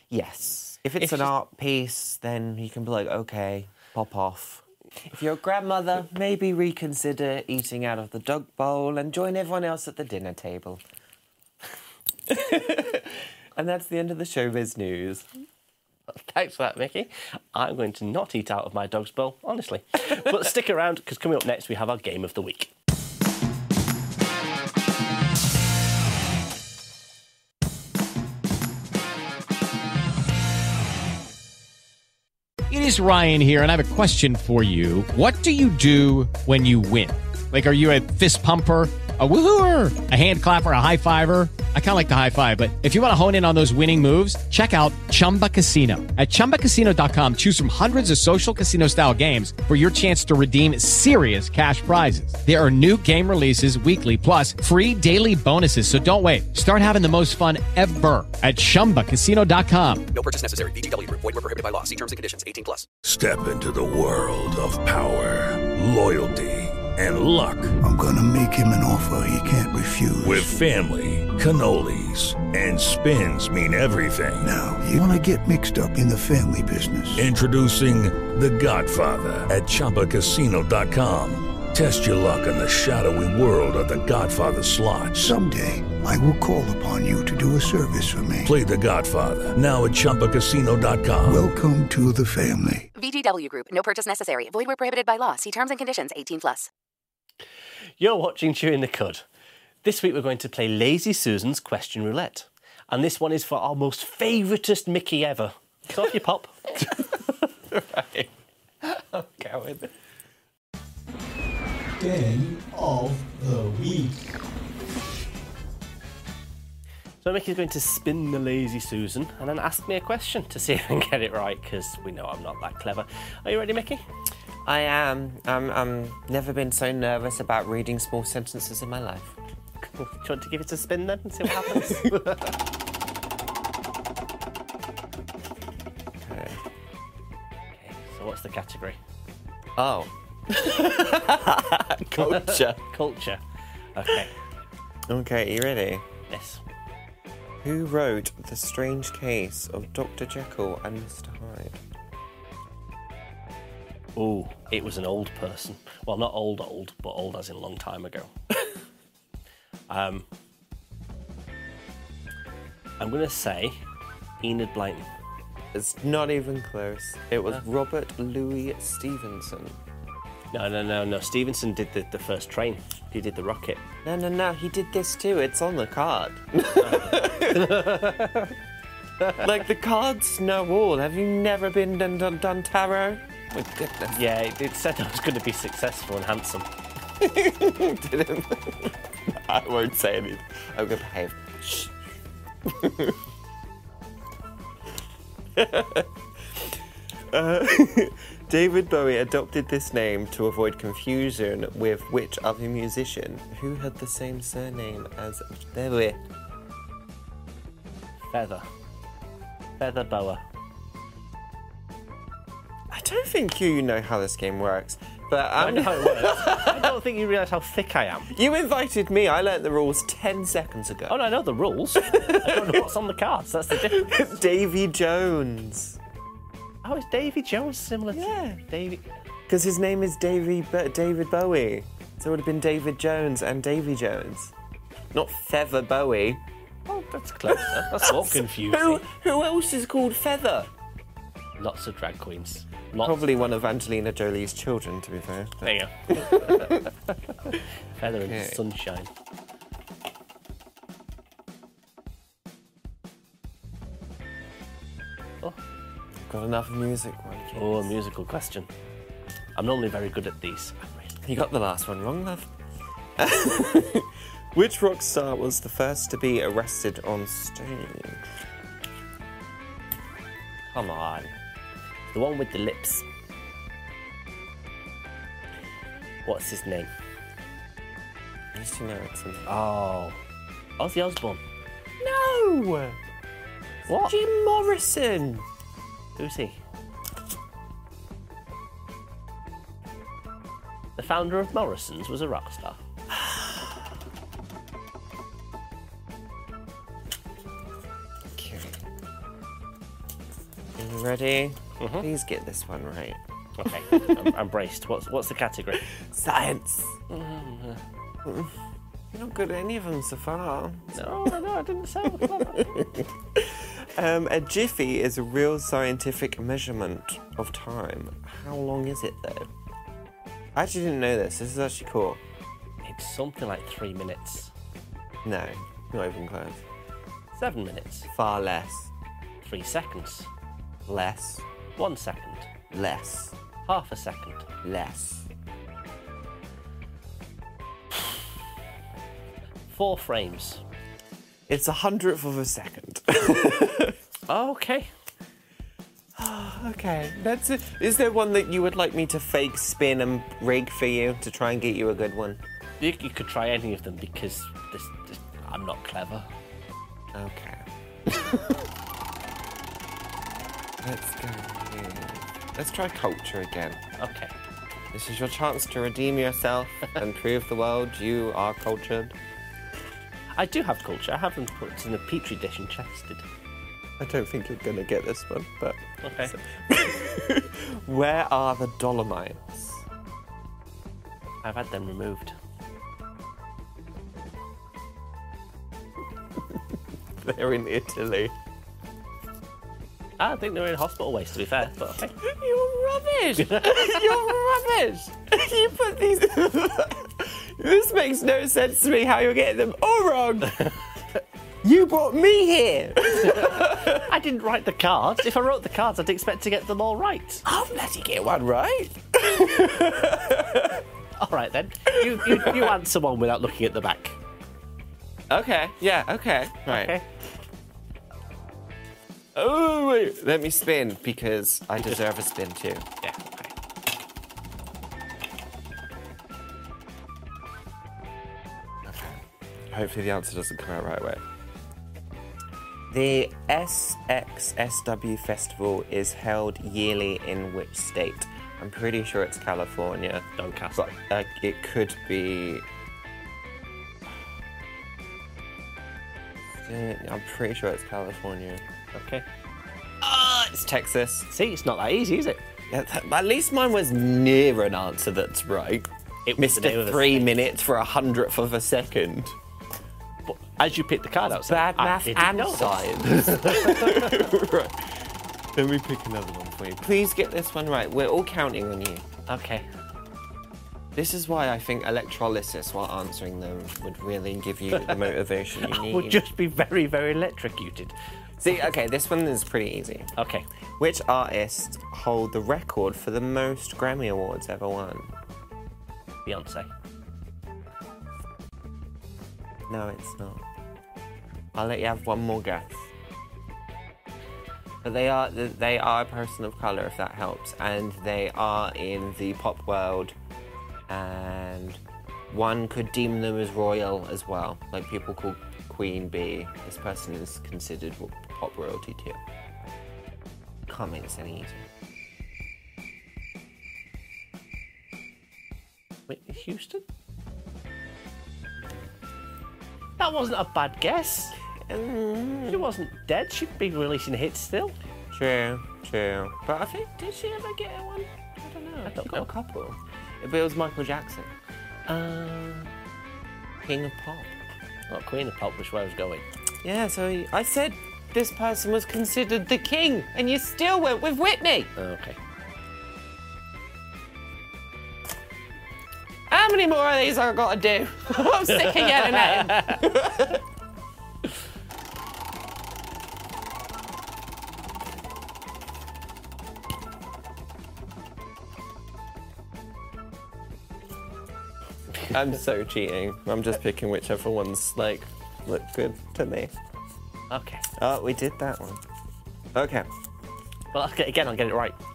Yes. If it's If an she's- art piece, then you can be like, okay, pop off. If you're a grandmother, maybe reconsider eating out of the dog bowl and join everyone else at the dinner table. and that's the end of the showbiz news. Thanks for that, Mickey. I'm going to not eat out of my dog's bowl, honestly. but stick around, because coming up next, we have our game of the week. It is Ryan here, and I have a question for you. What do you do when you win? Like, are you a fist pumper? A woohooer, a hand clapper, a high fiver. I kind of like the high five, but if you want to hone in on those winning moves, check out Chumba Casino. At chumbacasino.com, choose from hundreds of social casino style games for your chance to redeem serious cash prizes. There are new game releases weekly, plus free daily bonuses. So don't wait. Start having the most fun ever at chumbacasino.com. No purchase necessary. VGW Group. Void were prohibited by law. See terms and conditions. 18 plus. Step into the world of power, loyalty, and luck. I'm gonna make him an offer he can't refuse. With family, cannolis, and spins mean everything. now, you wanna get mixed up in the family business. Introducing The Godfather at ChumbaCasino.com. Test your luck in the shadowy world of The Godfather slot. Someday, I will call upon you to do a service for me. Play The Godfather now at ChumbaCasino.com. Welcome to the family. VGW Group. No purchase necessary. Void where prohibited by law. See terms and conditions. 18 plus. You're watching Chewing the Cud. This week we're going to play Lazy Susan's Question Roulette. And this one is for our most favouritest Mickey ever. It's off your pop. Coward. Game of the Week. So Mickey's going to spin the lazy Susan and then ask me a question to see if I can get it right because we know I'm not that clever. Are you ready, Mickey? I am. Um, I've never been so nervous about reading small sentences in my life. Do you want to give it a spin then and see what happens? Okay. okay, so what's the category? Oh. Culture. Culture. Okay, okay, you ready? yes. Who wrote The Strange Case of Dr. Jekyll and Mr. Hyde? Oh, it was an old person. Well, not old, old, but old as in long time ago. um, I'm going to say Enid Blyton. It's not even close. It was Robert Louis Stevenson. No, no, no, no. Stevenson did the, the first train. He did the rocket. No, no, no, he did this too. It's on the card. like, the card's no wall. Have you never been done, done, done tarot? My goodness. Yeah, it, it said I was going to be successful and handsome. didn't. I won't say anything. I'm gonna behave. Shh. Uh, David Bowie adopted this name to avoid confusion with which other musician who had the same surname as Bowie. Feather. Feather boa. I don't think you know how this game works, but I know um, how it works. I don't think you realise how thick I am. you invited me. I learnt the rules ten seconds ago. Oh, no, I know the rules. I don't know what's on the cards. That's the difference. Davy Jones. How is Oh, Davy Jones similar Yeah. to Davy? Because his name is Davy Bo- David Bowie. So it would have been David Jones and Davy Jones. Not Feather Bowie. Oh, that's closer. That's not confusing. Who, who else is called Feather? Lots of drag queens. Lots. Probably one of Angelina Jolie's children, to be fair. There you go. Feather and Okay. sunshine. Oh, Got enough music one. oh, a musical question. I'm normally very good at these. I'm really You got the last one wrong, love. Which rock star was the first to be arrested on stage? Come on. The one with the lips. What's his name? I used to know it's a- Oh, Ozzy Osbourne. Oh! No! What? Jim Morrison! Who's he? The founder of Morrison's was a rock star. Okay. Are you ready? Please get this one right. Okay, I'm, I'm braced. What's what's the category? Science. You're not good at any of them so far. Oh, No, no, no, I didn't say. It was clever. Um, a jiffy is a real scientific measurement of time. How long is it though? I actually didn't know this. This is actually cool. it's something like three minutes, No, not even close. seven minutes, Far less. three seconds, Less. one second, Less. half a second. Less. Four frames. It's a hundredth of a second. Okay. okay, that's it. Is there one that you would like me to fake spin and rig for you to try and get you a good one? You, you could try any of them because this, this, I'm not clever. Okay. Let's go. with- Let's try culture again. Okay. This is your chance to redeem yourself and prove the world you are cultured. I do have culture. I have them put in a petri dish and tested. I don't think you're gonna get this one, but Okay. where are the Dolomites? I've had them removed. They're in Italy. I think they're in hospital waste, to be fair. But okay. You're rubbish. you're rubbish. you put these. this makes no sense to me. How you're getting them all wrong. you brought me here. I didn't write the cards. If I wrote the cards, I'd expect to get them all right. I'll Oh, bloody get one right. All right then. You you, you answer one without looking at the back. Okay. Yeah. Okay. Right. Okay. Oh wait, let me spin because I deserve a spin too. Yeah. Okay. Okay. Hopefully the answer doesn't come out right away. The SXSW festival is held yearly in which state? I'm pretty sure it's California. Doncaster. But like it could be. uh, I'm pretty sure it's California. Okay. Ah, it's Texas. See, it's not that easy, is it? Yeah, that- at least mine was near an answer that's right. It was the missed name of a a three minutes for a hundredth of a second. But as you picked the card out, Bad math didn't and know that. science. right. Let me pick another one for you. Please get this one right. We're all counting on you. Okay. This is why I think electrolysis while answering them would really give you the motivation you need. Would just be very, very electrocuted. See, okay, this one is pretty easy. Okay. Which artists hold the record for the most Grammy Awards ever won? Beyonce. No, it's not. I'll let you have one more guess. But they are th- they are a person of color, if that helps, and they are in the pop world, and one could deem them as royal as well. Like people call Queen B. This person is considered ro- pop royalty too. Can't make this any easier. Whitney Houston? That wasn't a bad guess. Mm. She wasn't dead. She'd be releasing hits still. True, true. But I think did she ever get one? I don't know. I don't she got know. a couple. But it was Michael Jackson, Um, Uh, King of Pop. not Queen of Pop, which way I was going. Yeah, so I said this person was considered the king, and you still went with Whitney. Okay. How many more of these I gotta do? I'm sick of yelling at him. I'm so cheating. I'm just picking whichever ones like look good to me. Okay. Oh, we did that one. Okay. Well, okay, again, I'll get it right.